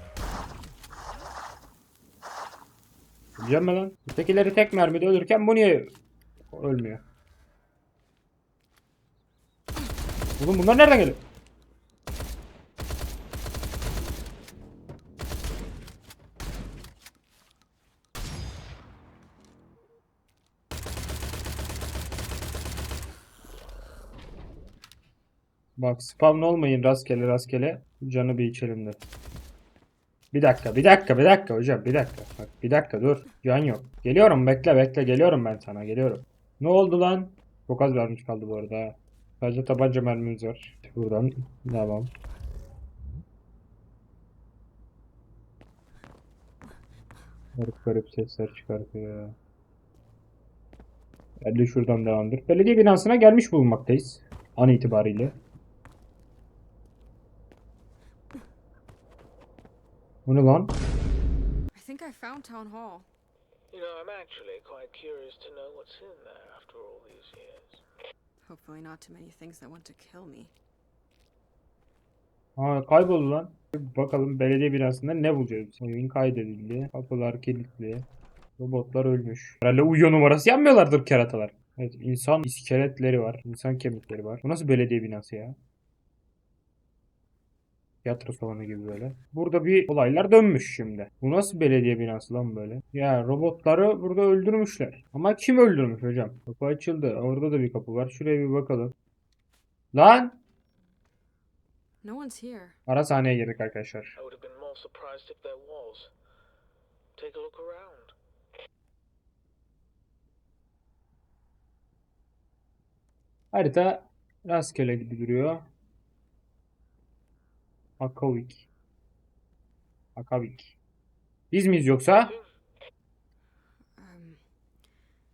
Öleceğim lan? Ötekileri tek mermide ölürken bu niye ölmüyor? Oğlum bunlar nereden geliyor? Bak spamın olmayın rastgele rastgele. Canı bir içelim de. Bir dakika, bir dakika, bir dakika hocam, bir dakika. Bak, bir dakika dur. Can yok. Geliyorum, bekle, bekle. Geliyorum ben sana, geliyorum. Ne oldu lan? Çok az vermiş kaldı bu arada. Sadece tabanca mermimiz var. Buradan devam. Garip garip sesler çıkartıyor de şuradan devamdır. Belediye binasına gelmiş bulunmaktayız. An itibariyle. Bu ne lan? I think I found Town Hall. You know, I'm actually quite curious to know what's in there after all these years. Hopefully, not too many things that want to kill me. Aa kayboldu lan. Bakalım belediye binasında ne bulacağız? Oyun kaydedildi. Kapılar kilitli. Robotlar ölmüş. Herhalde uyuyor numarası yapmıyorlardır keratalar. Evet insan iskeletleri var. İnsan kemikleri var. Bu nasıl belediye binası ya? Tiyatro salonu gibi böyle. Burada bir olaylar dönmüş şimdi. Bu nasıl belediye binası lan böyle? Ya robotları burada öldürmüşler. Ama kim öldürmüş hocam? Kapı açıldı. Orada da bir kapı var. Şuraya bir bakalım. Lan! No one's here. Ara sahneye girdik arkadaşlar. Harita rastgele gibi duruyor. Akavik. Akavik. Biz miyiz yoksa? Um,